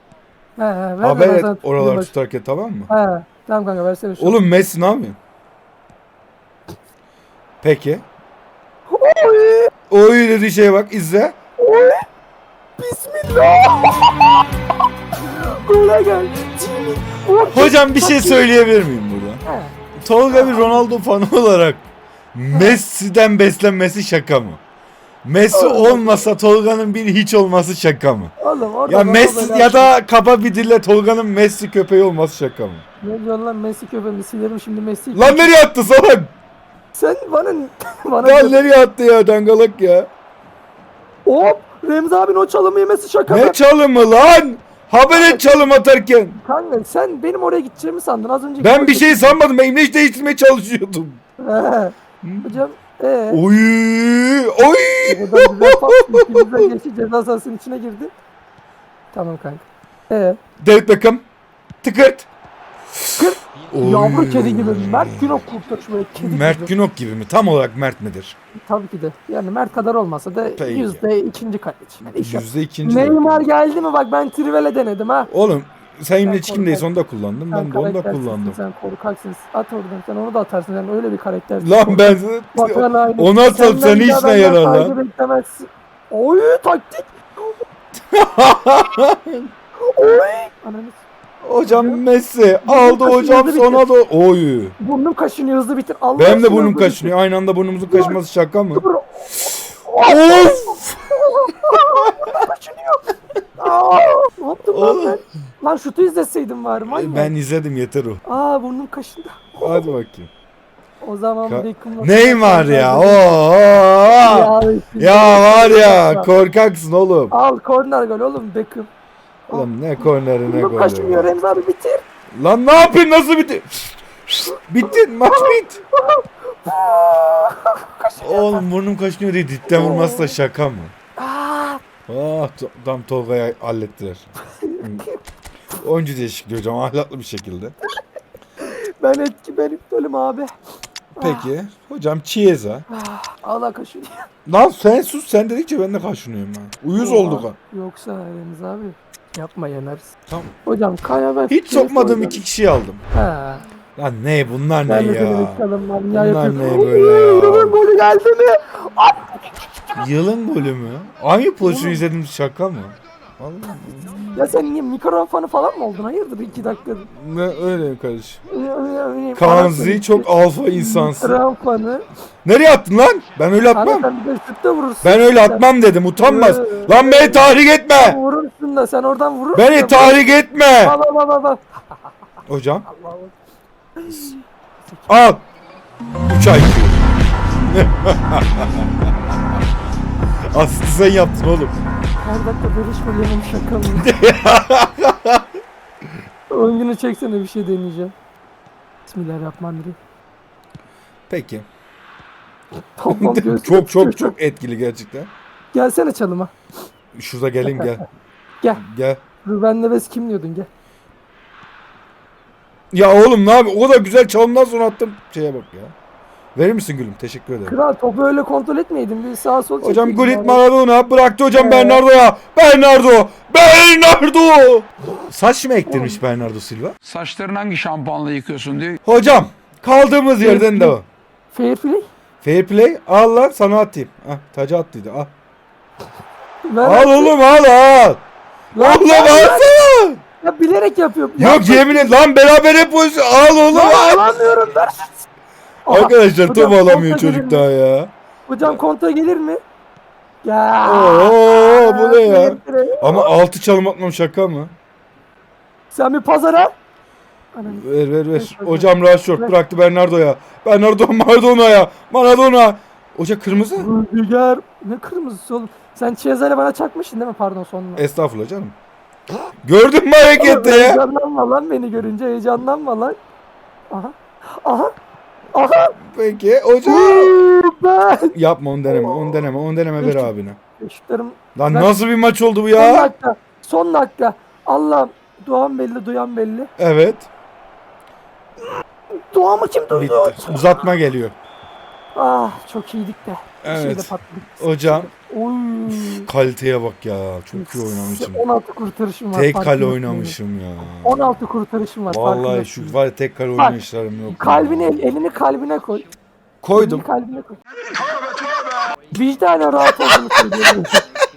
He he. Ver Haber et sana tutayım oralar bak. tutarken tamam mı? He. Tamam kanka versene şu. Oğlum Messi ne yapıyor? Peki. Oy. Oy dediği şeye bak izle. Oy. Bismillah. Gole gel. Hocam bir şey söyleyebilir miyim burada? He. Tolga bir Ronaldo fanı olarak Messi'den beslenmesi şaka mı? Messi olmasa Tolga'nın bir hiç olması şaka mı? Oğlum orada Ya bana Messi böyle ya da kaba bir dille Tolga'nın Messi köpeği olması şaka mı? Ne diyorsun lan Messi köpeğimi silerim şimdi Messi. Lan nereye attı salak? Sen bana bana Lan nereye attı ya dangalak ya? Hop! Remzi abinin o çalımı yemesi şaka? Ne çalımı lan? Haber et çalım atarken. Kanka sen benim oraya gideceğimi sandın az önce. Ben bir şey sanmadım. Ben imleç değiştirmeye çalışıyordum. He. Hocam ee. Oy! Oy! Buradan güzel pas. İkimize geçti ceza sahasının içine girdi. Tamam kanka. Ee. David Beckham. Tıkırt. Kırt. Oy. Yavru kedi gibi. Mert Günok kurtar şuraya kedi Mert gibi. Günok gibi mi? Tam olarak Mert midir? Tabii ki de. Yani Mert kadar olmasa da Peki. yüzde ikinci kaleci. Yani iş yap- Yüzde ikinci. Neymar geldi mi bak ben Trivela denedim ha. Oğlum sen imleç kimdeyiz onu da kullandım. Ben de onu da kullandım. Sen korkaksın. At oradan sen onu da atarsın. Sen öyle bir karakter. Lan ben haini. onu atsam Senden sen bir hiç ne yarar lan? beklemezsin. Oy taktik. Oy. Ananı Hocam Messi aldı hocam kaşınıyordu sona da oy. Burnum kaşınıyor hızlı bitir. Allah Benim de burnum kaşınıyor. Aynı anda burnumuzun kaşıması şaka mı? Of! Kaşınıyor. Aa, ne yaptım Oğlum. ben? Lan şutu izleseydim var manyak. Ben izledim yeter o. Aa burnum kaşındı. Hadi bakayım. O zaman Ka- Beckham'la- Neymar ya. Oo. Ya, Ya var ya korkaksın oğlum. Al korner gol oğlum Beckham. Oğlum ne korneri ne Burnum kaşınıyor golü. Remzi abi bitir. Lan ne yapayım nasıl bitti? Bitti maç bit. Oğlum burnum kaşınıyor diye dipten vurması da şaka mı? Ah tam Tolga'ya hallettiler. Oyuncu değişikliği hocam ahlaklı bir şekilde. ben etki ben iptalim abi. Peki hocam Chiesa. Allah kaşınıyor. Lan sen sus sen dedikçe ben de kaşınıyorum ha. Uyuz olduk ha. Yoksa Remzi abi yapma yeneriz. Tamam. Hocam Kaya ben Hiç sokmadığım iki kişiyi aldım. Ha. Lan ne bunlar Ben ne ya? Bunlar Ya yapıyorsun. ne böyle ya? Yılın golü geldi mi? Yılın golü mü? Hangi pozisyon izledim şaka mı? Vallahi Ya sen niye mikrofonu falan mı oldun? Hayırdır iki dakika. ne öyle kardeş. Kanzi çok alfa insansın. Mikrofonu. Nereye attın lan? Ben öyle atmam. sen bir de şutta vurursun. Ben öyle atmam dedim utanmaz. Ee, Lan beni tahrik etme. Vurursun da sen oradan vurursun. Beni tahrik etme. Al al al al. Hocam Allah al. 3 IQ. Asisti sen yaptın oğlum. Her dakika bölüşme yemin şaka mı? 10 günü çeksene bir şey deneyeceğim. Bismillahirrahmanirrahim. Peki. Tamam çok çok çok etkili gerçekten. Gelsene çalıma. Şurada geleyim gel. Gel. Gel. Ruben Neves kim diyordun gel. Ya oğlum ne yapayım? O kadar güzel çalımdan sonra attım. Şeye bak ya. Verir misin gülüm? Teşekkür ederim. Kral topu öyle kontrol etmeydin. Bir sağa sol Hocam çektiydin Gullit yani. Maradona bıraktı hocam Ee? Bernardo'ya. Bernardo! Bernardo! Saç mı ektirmiş Bernardo Silva? Saçlarını hangi şampuanla yıkıyorsun diyor. Hocam kaldığımız yerden devam. Fair play. Fair play al lan sana atayım. Ah tacı attıydı al. Ver. Al oğlum al al. Lan Oğlum ver. alsana. Ya bilerek yapıyorum. Yok yemin et lan beraber hep pozisyon. Al oğlum al. Alamıyorum ver. Arkadaşlar hocam, top alamıyor kontra çocuk gelir daha ya. Hocam kontra gelir mi? Ya. Oo bu ne ya? Ama altı çalım atmam şaka mı? Sen bir pazara. Anam. Ver ver ver. Hocam Rashford Ver. bıraktı Bernardo'ya. Bernardo Maradona'ya. Maradona. Hoca kırmızı. Rüdiger. Ne kırmızısı oğlum. Sen Chiesa'yla bana çakmıştın değil mi? Pardon sonuna. Estağfurullah canım. Gördün mü hareketi ya? Heyecanlanma lan beni görünce heyecanlanma lan. Aha. Aha. Aha. Peki hocam. Ben. Yapma onu deneme. Onu deneme. Onu deneme ver abine. Şutlarım. Lan Ben- nasıl bir maç oldu bu Son ya? dakika. Son dakika. Allah. Duan belli, duyan belli. Evet. Duamı kim duydu? Bitti. Uzatma geliyor. Ah çok iyiydik de. Bir şeyde Evet. patladık. Hocam Oy. kaliteye bak ya. Çok iyi oynamışım. 16 kurtarışım var. Tek kale oynamışım ya. 16 kurtarışım var. Vallahi şu var ya tek kale oynayışlarım yok. Kalbini, ya. el- elini kalbine koy. koydum. Elini kalbine koy. Vicdanen rahat olduğunu söylüyorum.